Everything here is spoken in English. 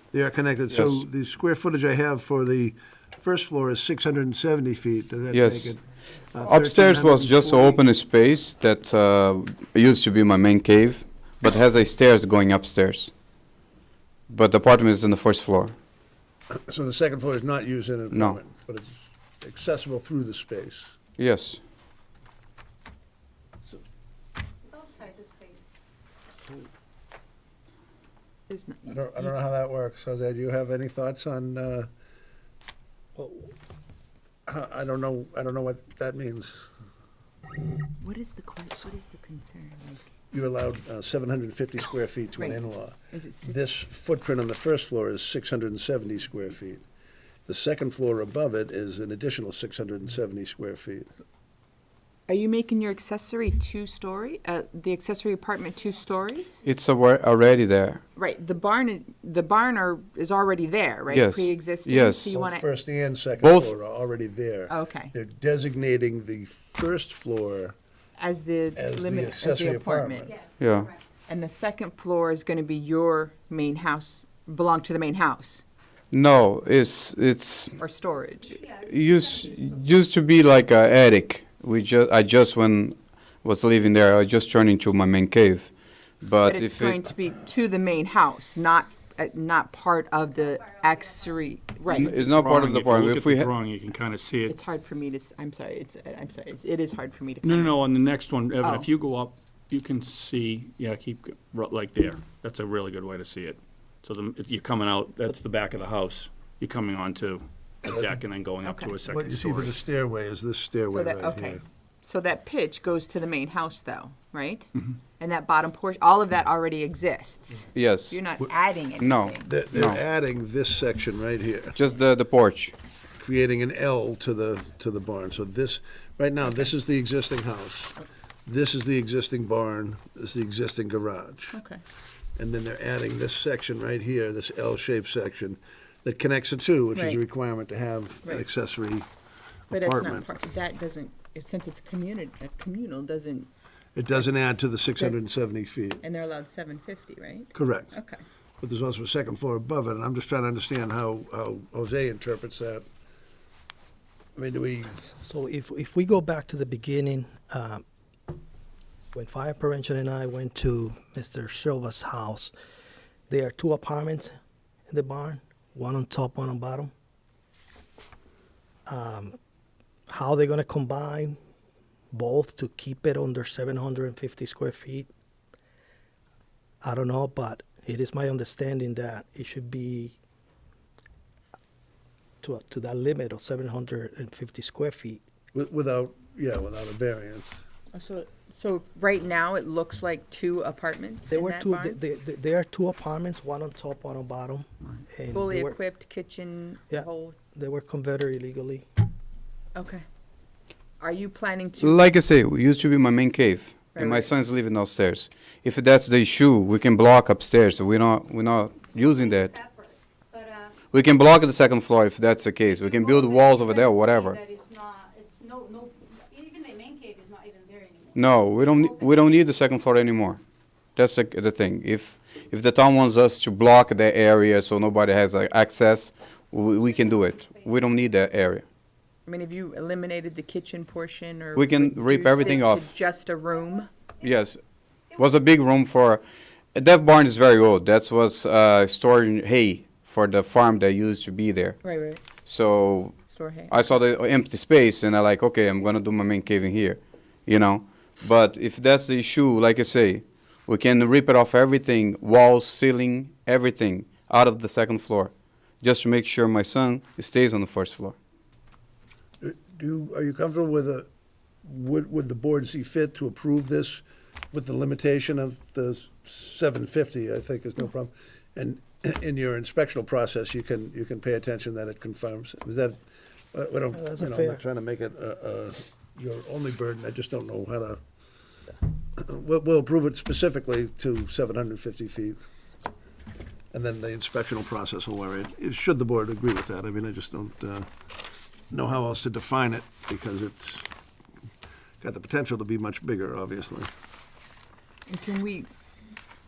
They are connected, so Yes. the square footage I have for the first floor is 670 feet. Does that Yes. make it? uh, Upstairs was just 1340? open space that uh, used to be my main cave, but has a stairs going upstairs. But the apartment is on the first floor. So the second floor is not used in an No. apartment? But it's accessible through the space. Yes. It's outside the space. There's no- I don't, I don't know how that works. So that you have any thoughts on, uh, well, I- I don't know, I don't know what that means. What is the, que- what is the concern? Like, You're allowed uh, 750 square feet to an Right. in-law. Is it six? This footprint on the first floor is 670 square feet. The second floor above it is an additional 670 square feet. Are you making your accessory two-story, uh, the accessory apartment two stories? It's awa- already there. Right, the barn is, the barn are, is already there, right? Yes, Pre-existing? yes. So you Both want to, First and second Both- floor are already there. Okay. They're designating the first floor as the as the limit, as accessory the apartment. apartment? Yeah. correct. And the second floor is going to be your main house, belong to the main house, No, it's it's or storage? Yeah, used used to be like a attic. We just I just when was living there, I just turned into my main cave. But, But it's if going it, to be to the main house, not, uh, not part of the accessory, right? it's not part of drawing, the if you apartment. look If at we the ha- drawing, you can kind of see It's it. hard for me to, s- I'm sorry, it's, I'm sorry, it's- it is hard for me to. No, no, comment. no, on the next one, Evan, Oh. if you go up, you can see, yeah, keep, go- ru- like there. That's a really good way to see it. So the, if you're coming out, that's the back of the house. You're coming onto the deck and then going up to Okay. a What second you see for story. the stairway is this So stairway that, right okay, here. so that pitch goes to the main house though, right? Mm-hmm. And that bottom portion, all of that already exists. yes, You're not adding anything. No. They're, they're No. adding this section right here, just the the porch. creating an L to the, to the barn. So this, right now, this is the existing house. This is the existing barn, this is the existing garage. Okay, And then they're adding this section right here, this L-shaped section that connects the two, which is Right. a requirement to have an Right. accessory but that's not apartment. part, that doesn't, since it's communal, communal doesn't, It doesn't add to the 670 feet. and they're allowed seven fifty, right? Correct. Okay. But there's also a second floor above it, and I'm just trying to understand how, how Jose interprets that. I mean, do we, So if, if we go back to the beginning, um, when fire prevention and I went to Mr. Silva's house, there are two apartments in the barn, one on top, one on bottom. Um, how they're gonna combine both to keep it under seven hundred and fifty square feet? I don't know, but it is my understanding that it should be to, to that limit of seven hundred and fifty square feet. wi- without, yeah, without a variance? So, so right now it looks like two apartments There in were that two. barn? There, there are two apartments, one on top, one on bottom, and Fully they were, equipped kitchen, Yeah. whole, they were converted illegally. okay. Are you planning to? Like I say, it used to be my main cave, Right, and my right. son's living downstairs. If that's the issue, we can block upstairs. So we're not we're not using that. Separate, but, uh, We can block the second floor if that's the case. We can build people walls that- over that there, say whatever. that it's not- it's no- no- even the main cave is not even there anymore. No, we don't ne- we don't need the second floor anymore. That's the, the thing. If if the town wants us to block that area so nobody has like, access, we, we can do it. We don't need that area. I mean, have you eliminated the kitchen portion or? We can reduced rip everything it to off. Just a room? Yes, was a big room for. That barn is very old. That's what's uh, storing hay for the farm that used to be there. Right, right, So store hay. I saw the empty space and I like, okay, I'm gonna do my main cave in here, you know. But if that's the issue, like I say, we can rip it off everything, walls, ceiling, everything out of the second floor, just to make sure my son stays on the first floor. Do, you- are you comfortable with a, would, would the board see fit to approve this with the limitation of the seven fifty, I think is no problem? And in your inspectional process, you can, you can pay attention that it confirms, is that, uh, we don't, That's you know, I'm fair. not trying to make it, uh, uh, your only burden, I just don't know how to, we'll, we'll approve it specifically to seven hundred and fifty feet. And then the inspectional process will worry, it, should the board agree with that, I mean, I just don't, uh, know how else to define it because it's got the potential to be much bigger, obviously. And Can we,